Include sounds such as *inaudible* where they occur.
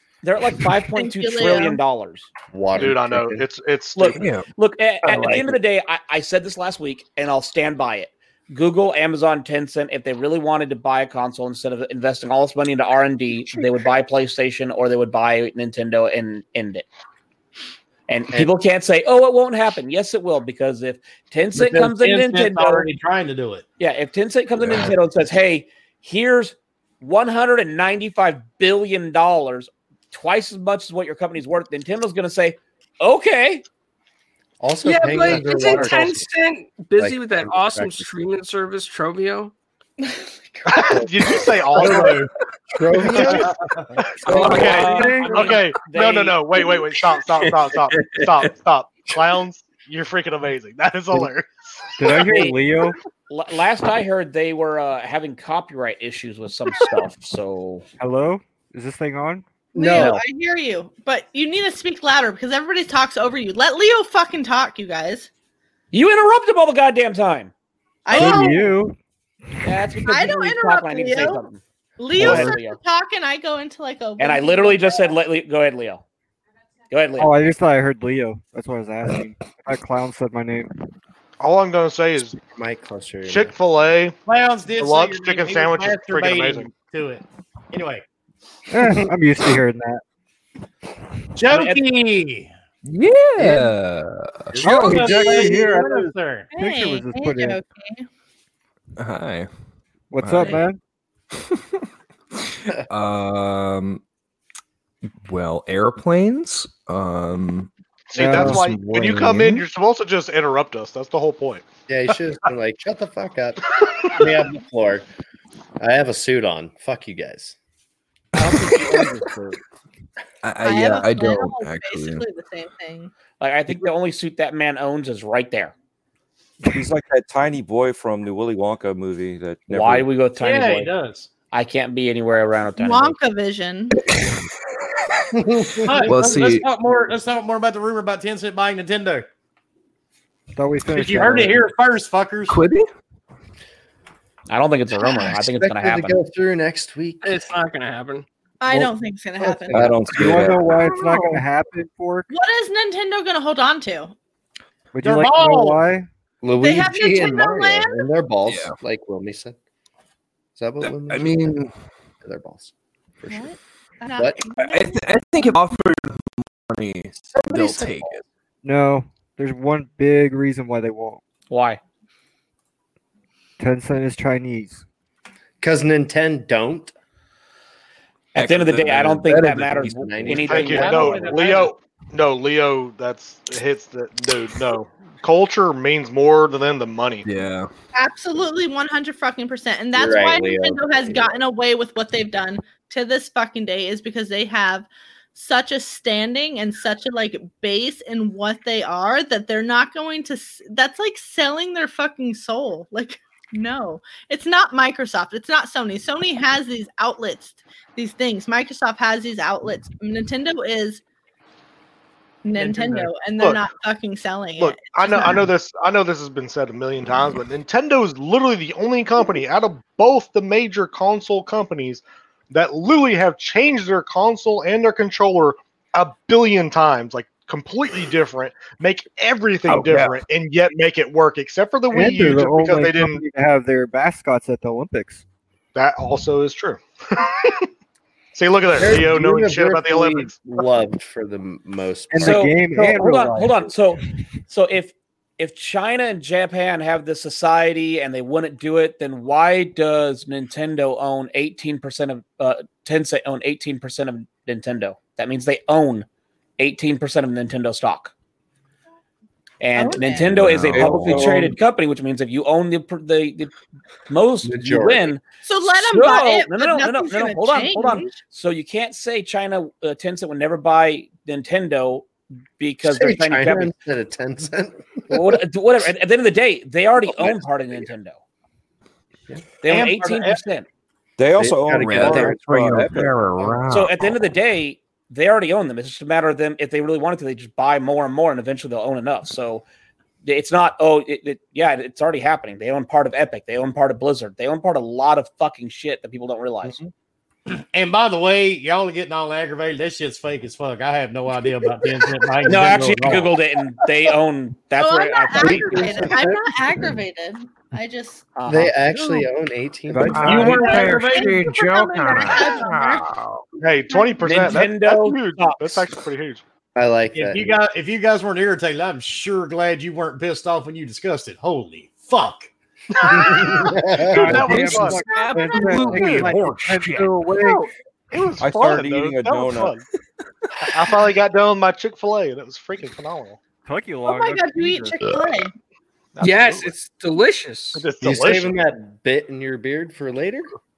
they're at like 5.2 Thank you, trillion Leo. dollars. Water. dude, I know chicken. it's it's Look, Damn. Look, at, I at the like end of the day, I, I said this last week, and I'll stand by it. Google, Amazon, Tencent, if they really wanted to buy a console instead of investing all this money into R and D, they would buy PlayStation or they would buy Nintendo and end it. And people can't say, "Oh, it won't happen." Yes, it will, because if Tencent Because comes in Tencent's Nintendo, already trying to do it. yeah, if Tencent comes in Nintendo and says, "Hey, here's 195 billion dollars, twice as much as what your company's worth," Nintendo's going to say, "Okay, also Yeah, penguins but are isn't waterproof. Tencent busy Like, with that um, awesome practice. streaming service, Trovio? did you say all *laughs* of them? Trovio? Oh, Okay. Uh, Okay. No, no, They- no. Wait, wait, wait. Stop, stop, stop, stop, stop, stop. Clowns, you're freaking amazing. *laughs* That is hilarious. *laughs* Did I hear Hey. Leo? L- last I heard, they were uh, having copyright issues with some *laughs* stuff. So Hello? Is this thing on? Leo, No. I hear you, but you need to speak louder because everybody talks over you. Let Leo fucking talk, you guys. you interrupt him all the goddamn time. I Did know you? That's *laughs* because I you don't need to talk interrupt when I need to say you. something. Leo Go ahead, starts Leo. talking, I go into like a And I literally just said, "Let Le- go ahead, Leo. Go ahead, Leo." Oh, I just thought I heard Leo. That's what I was asking. That clown said my name. All I'm gonna say is Mike closer. to your Chick Fil A. Clowns did The say lunch your name. chicken He was sandwich is freaking masturbating amazing. To it. Anyway, Eh, I'm used to hearing that. Jokey. Yeah. Oh, he's actually here. I thought his Sir. picture was just put in. Hi. What's Hi. up, man? *laughs* Um. Well, airplanes. Um. See, that's Uh, Yeah. why when you come in, Wayne. you're supposed to just interrupt us. That's the whole point. Yeah, you should have been like, shut the fuck *laughs* up. We have the floor. I have a suit on. Fuck you guys. I, I, Uh, yeah, I don't actually. Basically the same thing. Like I think the only suit that man owns is right there. He's like that tiny boy from the Willy Wonka movie that never Why do we go tiny yeah, he boy? does. I can't be anywhere around with tiny boy. Wonka vision. All right, Well, let's, let's see- talk more. Let's talk more about the rumor about Tencent buying Nintendo. Thought we If finished. you that heard it already. here first, fuckers. Quid? I don't think it's a rumor. I think it's Expected going to happen. go through next week. It's not going to happen. I Well- don't think it's gonna happen. I don't see You want to know that. why it's not going to happen, Fork? What is Nintendo gonna hold on to? Would you They're like to know bald. why? Luigi have and Nintendo Mario Land? and their balls, Yeah. like Wilmy said. Is that what Wilmy I said? mean, their balls for sure. What? What? I, I th- I think if offered money, they'll said take it. No, there's one big reason why they won't. Why? Tencent is Chinese. Because Nintendo don't. At the end of the day, I don't think Better that than matters these anything. Thank you. whatsoever. No, Yeah. Leo. No, Leo. That's hits the dude. No, culture means more to them than money. Yeah. Absolutely, one hundred fucking percent, and that's You're why right, Leo. Nintendo has You're gotten away with what they've done to this fucking day is because they have such a standing and such a like base in what they are that they're not going to. s- That's like selling their fucking soul. Like, *laughs* no, it's not Microsoft. It's not Sony. Sony has these outlets, these things. Microsoft has these outlets. Nintendo is. Nintendo, Nintendo. and they're Look. not fucking selling Look, it. I know, I know this. I know this has been said a million times, but Nintendo is literally the only company out of both the major console companies that literally have changed their console and their controller a billion times, like completely different, make everything Oh, yeah. different, and yet make it work, except for the Wii And they're U, the just because only they didn't. company to have their mascots at the Olympics. That also is true. *laughs* See, look at that, They're Leo knowing shit about the universally Olympics. Loved for the m- most And part. the game and hold real on, life. hold on. So, so if if China and Japan have this society and they wouldn't do it, then why does Nintendo own eighteen percent of uh, Tencent own eighteen percent of Nintendo? That means they own eighteen percent of Nintendo stock. And Own it. Nintendo is a Wow. publicly traded company, which means if you own the pr- the, the most, you Majority. win. So let them buy So- it. no, No, no, no, no, no, no, no, hold on, hold on. So you can't say China uh, Tencent would never buy Nintendo because they're Say Chinese China Japanese. instead *laughs* of Tencent. What- uh, Whatever. At, at the end of the day, they already Oh, own part of Nintendo. Yeah. They own And part eighteen of- percent. They also own gotta Yeah, get Walmart, they're They're uh, Epic. So at the end of the day, they already own them. It's just a matter of them if they really wanted to, they just buy more and more, and eventually they'll own enough. So it's not oh it, it, yeah, it's already happening. They own part of Epic. They own part of Blizzard. They own part of a lot of fucking shit that people don't realize. Mm-hmm. And by the way, y'all are getting all aggravated. That shit's fake as fuck. I have no idea about Tencent. buying *laughs* No, Nintendo actually, at I all. googled it, and they own. Oh, That's no, I'm where not I think- aggravated. I'm not aggravated. I just Uh-huh. They actually own 18. If I- You I weren't think I aggravated? should Thank you for joke coming on back. it. Oh. Hey, twenty percent. That's, Nintendo huge. sucks. That's actually pretty huge. I like If that. you guys, if you guys weren't irritated, I'm sure glad you weren't pissed off when you discussed it. Holy *laughs* fuck! Dude, that was Damn, fun. it's Absolutely horseshit. No, it was I fun. started though. eating a That was donut. fun. I- I finally got done with my Chick Fil A, and it was freaking phenomenal. Took you oh my god, you eat Chick Fil A? Yes, Absolutely. it's delicious. it's You delicious. saving that bit in your beard for later?